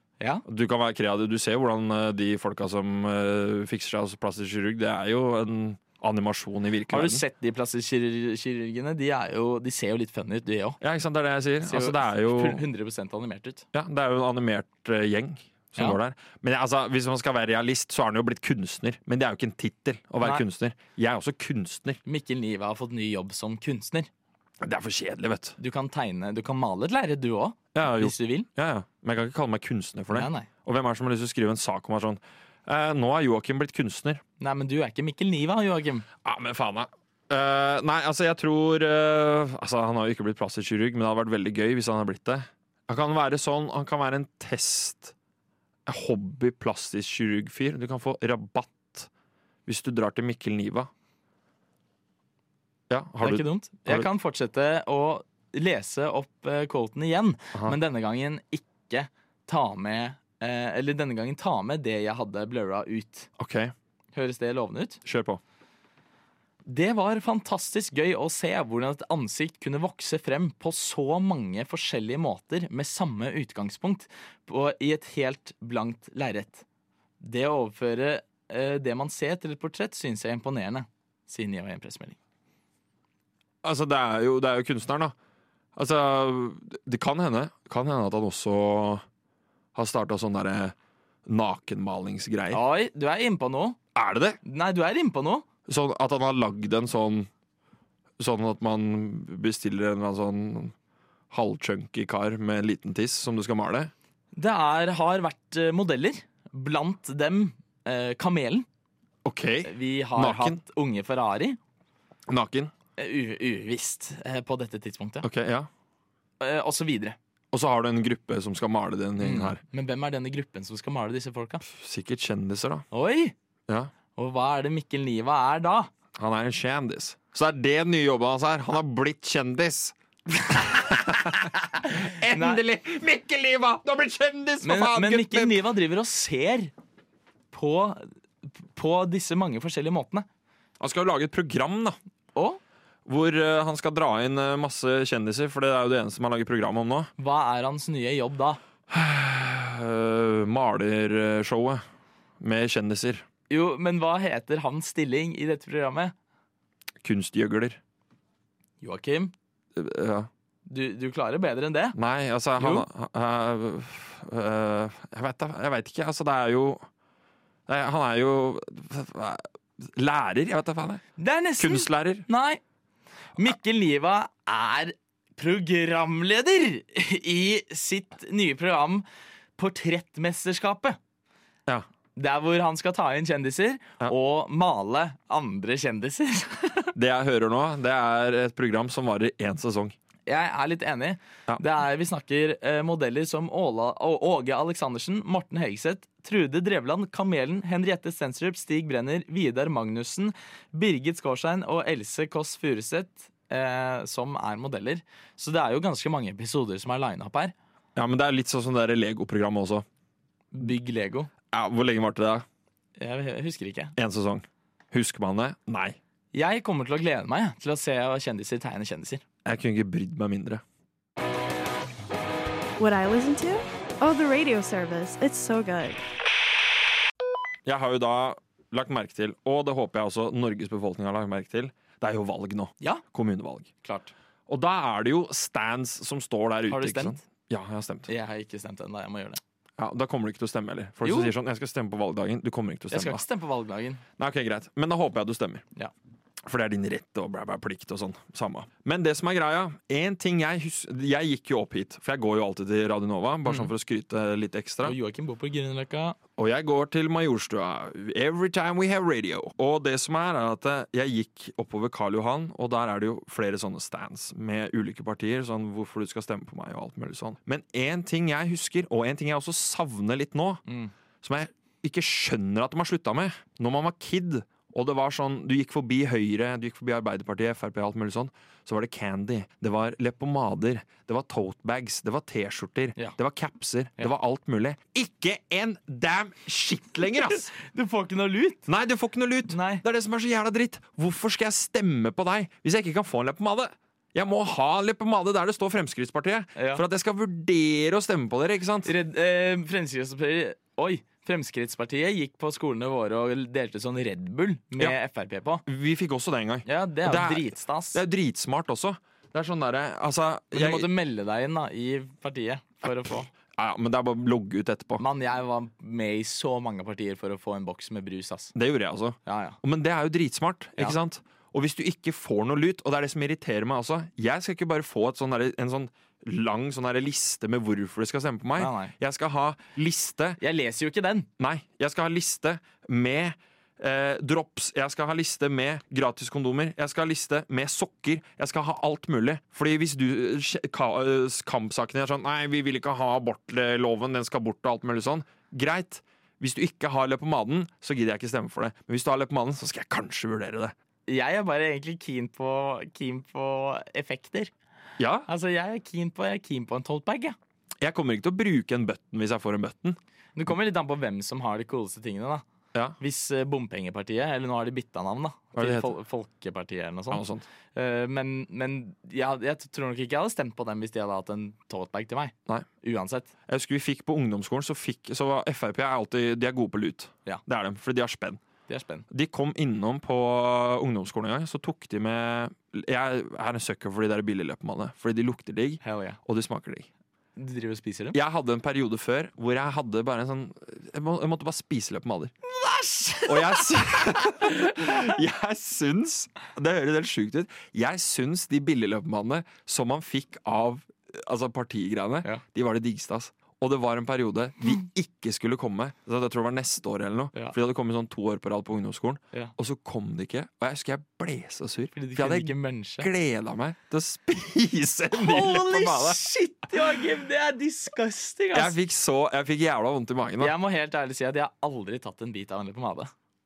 Ja. Du kan være kreativ. Du ser jo hvordan eh, de folka som eh, fikser seg hos plastisk kirurg, det er jo en animasjon i virkeligheten. Har du sett de plastikkirurgene? De, er jo, de ser jo litt funny ut, de òg. Ja, ikke sant? Det er det jeg sier. Ser jo Altså, det er jo... 100 animert ut. Ja, det er jo en animert eh, gjeng som Ja. går der. Men altså, hvis man skal være realist, så er han jo blitt kunstner. Men det er jo ikke en tittel å være Nei. kunstner. Jeg er også kunstner. Mikkel Niva har fått ny jobb som kunstner. Det er for kjedelig, vet du. Du kan tegne, du kan male et lerret, du òg, Ja, jo. hvis du vil. Ja, ja. Men jeg kan ikke kalle meg kunstner for det. Nei, nei. Og hvem er det som har lyst til å skrive en sak om meg sånn eh, Nå er Joakim blitt kunstner. Nei, men du er ikke Mikkel Niva, Joakim. Ja, men faen da. Eh, nei, altså jeg tror eh, Altså Han har jo ikke blitt plastikkirurg, men det hadde vært veldig gøy hvis han hadde blitt det. Han kan være sånn, han kan være en test en hobby-plastikkirurg-fyr. Du kan få rabatt hvis du drar til Mikkel Niva. Ja, Det har er du ikke dumt. har Jeg du- kan fortsette å lese opp eh, quoten igjen, Aha. men denne gangen ikke ta med eh, Eller denne gangen ta med det jeg hadde blurra ut. OK, Høres det lovende ut? kjør på. Det var fantastisk gøy å se hvordan et ansikt kunne vokse frem på så mange forskjellige måter med samme utgangspunkt på, i et helt blankt lerret. Det å overføre eh, det man ser til et portrett, synes jeg er imponerende, sier Niva i en pressemelding. Altså, det er jo, det er jo kunstneren, da. Altså, det kan hende, kan hende at han også har starta sånn derre nakenmalingsgreier. Oi, du er innpå noe. Er det det? Nei, du er innpå noe. Sånn at han har lagd en sånn Sånn at man bestiller en eller annen sånn halvchunky kar med en liten tiss som du skal male. Det er, har vært eh, modeller, blant dem eh, Kamelen. OK. Vi har Naken. hatt unge Ferrari. Naken. Eh, U uvisst eh, på dette tidspunktet. Ok, ja. Eh, og så videre. Og så har du en gruppe som skal male den gjengen her. Men hvem er denne gruppen som skal male disse folka? Sikkert kjendiser, da. Oi! Ja. Og hva er det Mikkel Niva er da? Han er en kjendis. Så det er det nye jobben hans er. Han har blitt kjendis. Endelig! Mikkel Liva! Du har blitt kjendis, for Men, faen! men Mikkel gutten! Niva driver og ser på, på disse mange forskjellige måtene. Han skal jo lage et program, da. Og Hvor eh, han skal dra inn eh, masse kjendiser, for det er jo det eneste man lager program om nå. hva er hans nye jobb da? Eh, malershowet med kjendiser. Jo, men hva heter hans stilling i dette programmet? Kunstgjøgler. Joakim, Eh, ja. du, du klarer bedre enn det. Nei, altså han eh, eh, Jeg vet da, jeg vet ikke. Altså, det er jo Nei, Han er jo lærer, jeg vet da faen. jeg. Det er nesten Kunstlærer. Nei. Mikkel Niva er programleder i sitt nye program Portrettmesterskapet. Ja. Der hvor han skal ta inn kjendiser Ja. og male andre kjendiser. Det jeg hører nå, det er et program som varer én sesong. Jeg er litt enig. Ja. Det er, vi snakker eh, modeller som Åla, Å- Åge Aleksandersen, Morten Hegseth, Trude Drevland, Kamelen, Henriette Stensrup, Stig Brenner, Vidar Magnussen, Birgit Skårstein og Else Kåss Furuseth. Eh, som er modeller. Så det er jo ganske mange episoder som er lina opp her. Ja, men det er litt sånn som det der Lego-programmet også. Bygg Lego. Ja, hvor lenge varte det? da? Jeg hu- husker ikke. Én sesong. Husker man det? Nei. Jeg kommer til å glede meg jeg, til å se kjendiser tegne kjendiser. Jeg kunne ikke brydd meg mindre. What I listen to? Oh, the radio service. It's so good. Jeg har jo da lagt merke til, og det håper jeg også Norges befolkning har lagt merke til, det er jo valg nå. Ja, Kommunevalg. klart. Og da er det jo stands som står der ute. Har du ikke sant? stemt? Ja, jeg har stemt. Jeg har ikke stemt ennå. Jeg må gjøre det. Ja, da kommer du ikke til å stemme heller. Folk Jo. som sier sånn 'Jeg skal stemme på valgdagen'. Du kommer ikke til å Jeg skal stemme. ikke stemme på valgdagen. da. Nei, ok, greit. Men da håper jeg at du stemmer. Ja. For det er din rett og blæ, blæ, plikt og sånn. Samme. Men det som er greia En ting jeg husker Jeg gikk jo opp hit, for jeg går jo alltid til Radio Nova, bare sånn for å skryte litt ekstra. Og Joakim bor på Grünerløkka. Og jeg går til Majorstua every time we have radio. Og det som er, er at eh, jeg gikk oppover Karl Johan, og der er det jo flere sånne stands med ulike partier, sånn hvorfor du skal stemme på meg og alt mulig sånn. Men én ting jeg husker, og én ting jeg også savner litt nå, som jeg ikke skjønner at de har slutta med, når man var kid og det var sånn, Du gikk forbi Høyre, du gikk forbi Arbeiderpartiet, Frp, alt mulig sånn. Så var det candy, det var leppomader, det var totebags, det var T-skjorter, Ja. det var capser, det var alt mulig. Ikke en damn shit lenger, ass! Du får ikke noe lut! Nei, du får ikke noe lut! Nei. Det er det som er så jævla dritt. Hvorfor skal jeg stemme på deg hvis jeg ikke kan få en leppepomade? Jeg må ha en leppepomade der det står Fremskrittspartiet, Ja. for at jeg skal vurdere å stemme på dere, ikke sant? Redd, eh, Fremskrittspartiet Oi! Fremskrittspartiet gikk på skolene våre og delte sånn Red Bull med Ja. Frp på. Vi fikk også det en gang. Ja, det er jo Det er- dritstas. Det er jo dritsmart også. Det er sånn derre Altså, Men du jeg, måtte melde deg inn da, i partiet for å få. ja, ja, men det er bare å logge ut etterpå. Mann, jeg var med i så mange partier for å få en boks med brus, ass. Det gjorde jeg også. Ja, ja. Men det er jo dritsmart, Ja. ikke sant? Og hvis du ikke får noe lut, og det er det som irriterer meg også Jeg skal ikke bare få et sånn derre- en sånn lang sånn derre liste med hvorfor du skal stemme på meg. Nei, nei. Jeg skal ha liste Jeg leser jo ikke den. Nei, jeg skal ha liste med eh, drops, jeg skal ha liste med gratis kondomer, jeg skal ha liste med sokker, jeg skal ha alt mulig. Fordi hvis du eh, kje- ka- eh, Kampsakene er sånn Nei, vi vil ikke ha abortloven, den skal bort og alt mulig sånn. Greit. Hvis du ikke har leppepomaden, så gidder jeg ikke stemme for det. Men hvis du har leppepomaden, så skal jeg kanskje vurdere det. Jeg er bare egentlig keen på, keen på effekter. Ja, Altså, jeg er keen på, jeg er keen på en toltbag, jeg. jeg kommer ikke til å bruke en button hvis jeg får en button. Det kommer litt an på hvem som har de cooleste tingene, da. Ja, Hvis eh, Bompengepartiet, eller nå har de bytta navn, da. Hva Til er det det Fol Folkepartiet eller noe ja noe sånt. sånt. Eh, men men jeg, jeg tror nok ikke jeg hadde stemt på dem hvis de hadde hatt en toltbag til meg. Nei. Uansett. Jeg husker vi fikk på ungdomsskolen, så, fikk, så var Frp er alltid De er gode på lut. Ja. Det er de, fordi de har spenn. De er spent. De kom innom på ungdomsskolen en gang, så tok de med Jeg er en sucker for de der billigløpemannene, fordi de lukter digg, Hell yeah. og de smaker digg. Du driver og spiser dem? Jeg hadde en periode før hvor jeg hadde bare en sånn Jeg, må, jeg måtte bare spise løpemader. Og jeg, sy- jeg syns Det høres helt sjukt ut. Jeg syns de billigløpemadene som man fikk av altså partigreiene, Ja. de var det diggeste. ass. Og det var en periode vi ikke skulle komme. Så Jeg tror det var neste år eller noe. Ja. For de hadde kommet sånn to år på rad på ungdomsskolen. Ja. Og så kom de ikke. Og jeg husker jeg ble så sur. Fordi de for kunne jeg ikke hadde munche. gleda meg til å spise en ny løpemade. shit, Joakim! Det er disgusting, Jeg fikk så Jeg fikk jævla vondt i magen. Da. Jeg må helt ærlig si at jeg har aldri tatt en bit av en leppepomade.